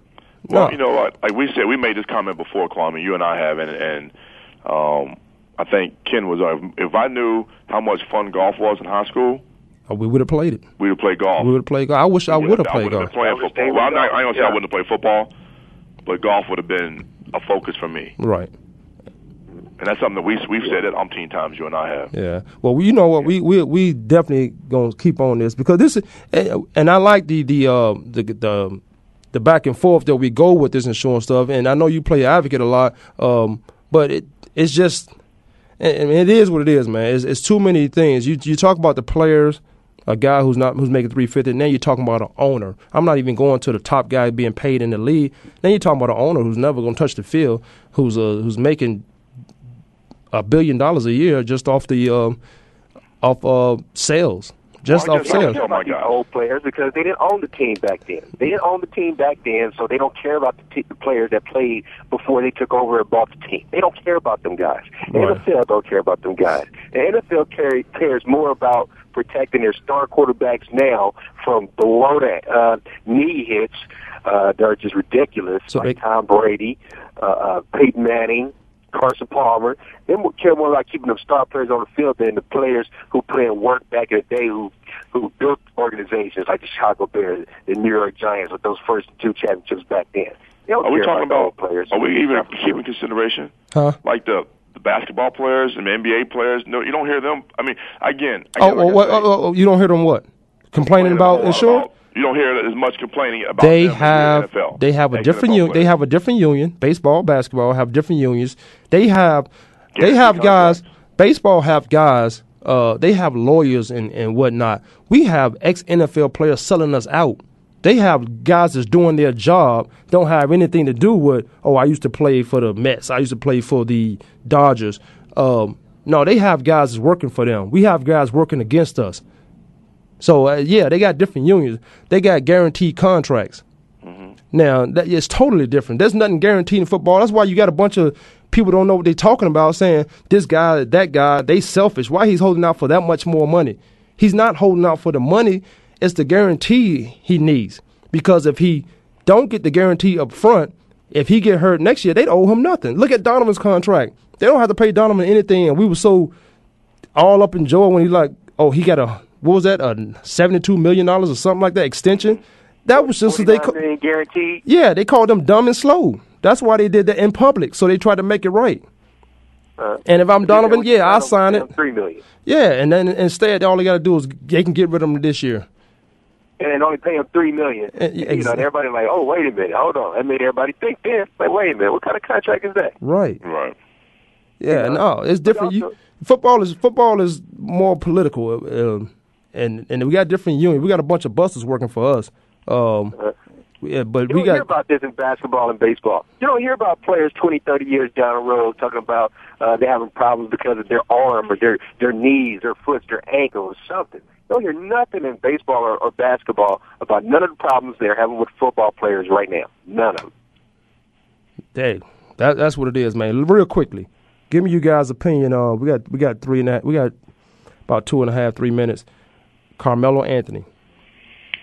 Well, No. you know what? Like we said, we made this comment before, Kwamie. You and I have, and, and um, I think Ken was. Uh, if I knew how much fun golf was in high school, Uh, we would have played it. we'd have played golf. We would have played golf. I wish I would have played golf. been playing football. Well, I'm not, I ain't gonna say I wouldn't have played football, but golf would have been a focus for me, Right. And that's something that we we've said it umpteen times. You and I have. Yeah. Well, you know what? We we we definitely gonna keep on this because this is, and, I like the the uh the the the back and forth that we go with this insurance stuff. And I know you play advocate a lot, um, but it it's just, and it is what it is, man. It's, it's too many things. You you talk about the players. A guy who's not who's making three fifty. Now you're talking about an owner. I'm not even going to the top guy being paid in the league. Then you're talking about an owner who's never going to touch the field, who's uh, who's making a billion dollars a year just off the um, off uh, sales, just Well, off sales. care about these old players because they didn't own the team back then. They didn't own the team back then, so they don't care about the, t- the players that played before they took over and bought the team. They don't care about them guys. The Right. NFL don't care about them guys. The NFL care, cares more about protecting their star quarterbacks now from below the uh, knee hits uh, that are just ridiculous, So like they- Tom Brady, uh, uh, Peyton Manning, Carson Palmer. They more- care more about keeping them star players on the field than the players who put in work back in the day who who built organizations like the Chicago Bears, the New York Giants with those first two championships back then. They don't Are we talking about, about? players. Are we even keeping consideration? Huh? Like the the basketball players and the NBA players? No, you don't hear them. I mean, again, Oh, again, like oh, I what, say, oh, oh, you don't hear them what complaining about about- insurance? You don't hear as much complaining about They them as you have hear NFL. they have a different union. They have a different union. Baseball, basketball have different unions. They have they have guys. Baseball have guys. Uh, they have lawyers and and whatnot. We have ex NFL players selling us out. They have guys that's doing their job, don't have anything to do with. Oh, I used to play for the Mets. I used to play for the Dodgers. Um, no, they have guys that's working for them. We have guys working against us. So uh, yeah, they got different unions. They got guaranteed contracts. Now that it's totally different. There's nothing guaranteed in football. That's why you got a bunch of people don't know what they're talking about, saying this guy, that guy, they selfish. Why he's holding out for that much more money? He's not holding out for the money. It's the guarantee he needs. Because if he don't get the guarantee up front, if he get hurt next year, they'd owe him nothing. Look at Donovan's contract. They don't have to pay Donovan anything, and we were so all up in joy when he like, oh, he got a what was that, a seventy-two million dollars or something like that extension. That was just they. $49 Co- million guaranteed. yeah, they called them dumb and slow. That's why they did that in public, so they tried to make it right. Uh, And if I'm Donovan, yeah, I'll sign it. Three million. Yeah, and then instead, all they got to do is they can get rid of them this year. and then only pay them three million. Uh, You know, and everybody like, oh, wait a minute, hold on. That made everybody think then. Like, wait a minute, what kind of contract is that? Right. Right. Yeah, no, it's different. You, football is football is more political, uh, and and we got different unions. We got a bunch of busters working for us. Um, yeah, but You we don't hear about this in basketball and baseball. You don't hear about players 20, 30 years down the road talking about uh, they're having problems because of their arm or their their knees, their foot, their ankle, or something. You don't hear nothing in baseball or, or basketball about none of the problems they're having with football players right now. None of them. Hey, that, that's what it is, man. Real quickly, give me you guys' opinion. Uh, we got we got three and a, we got about two and a half, three minutes. Carmelo Anthony.